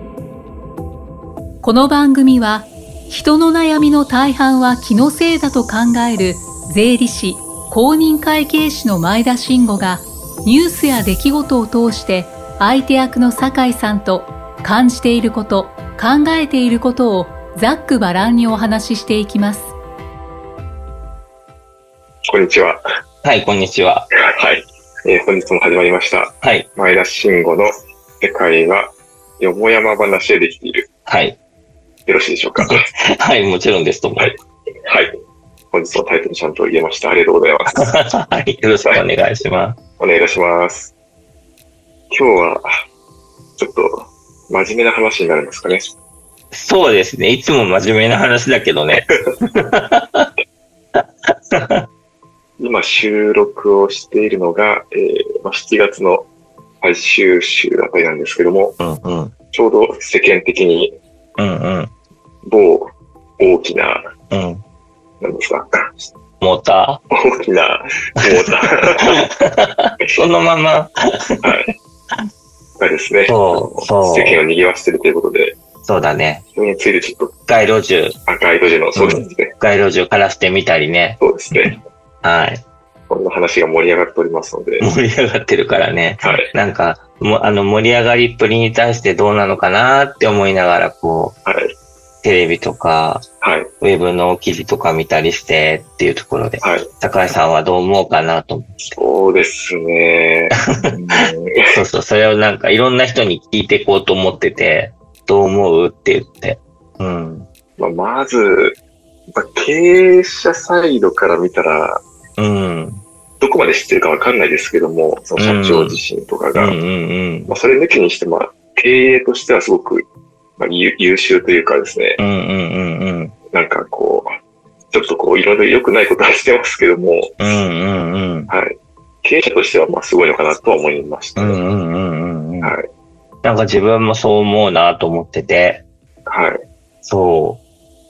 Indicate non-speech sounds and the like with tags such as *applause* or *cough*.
この番組は人の悩みの大半は気のせいだと考える税理士公認会計士の前田慎吾がニュースや出来事を通して相手役の酒井さんと感じていること考えていることをざっくばらんにお話ししていきますこんにちは。はい、こんにちは。はい。えー本日も始まりました。はい、前田慎吾の世界はよもやま話でできている。はい。よろしいでしょうか。はい。はい、もちろんですとも。はい本日のタイトルちゃんと言えました。ありがとうございます。 *laughs* はい、よろしくお願いします。お願いいたします。今日は、ちょっと、真面目な話になるんですかね。そうですね、いつも真面目な話だけどね。今収録をしているのが、えーまあ7月の最終週あたりなんですけども、うんうん。ちょうど世間的にうんうん。某大きな、うん。なんですか、モータ大きなモーター。ーそのまま。がですね、そう、そ世間をう。賑わしてるということで、そうだね。それについてちょっと街路樹、赤い路地の、そうですね、街路樹枯らしてみたりね。そうですね、はい。こんな話が盛り上がっておりますので、盛り上がってるからね。はい、なんか、もあの、盛り上がりっぷりに対してどうなのかなって思いながら、こう、はい、テレビとか、はい、ウェブの記事とか見たりしてっていうところで、はい、高井さんはどう思うかなと思って。そうです *laughs* ね、 *laughs* うんそうそう、それをなんかいろんな人に聞いていこうと思ってて、どう思うって言って。うん。まあまず、まあ経営者サイドから見たら、うん。うんどこまで知ってるかわかんないですけども、その社長自身とかうんが、うん。まあ、それ抜きにして、まあ、経営としてはすごく、まあ、優優秀というかですね、うんうんうんうん。なんかこう、ちょっとこう、いろいろ良くないことはしてますけども、うんうんうん。はい。経営者としては、まあ、すごいのかなとは思いましうた。んうんうんうん。はい。なんか自分もそう思うなと思ってて、はい。そ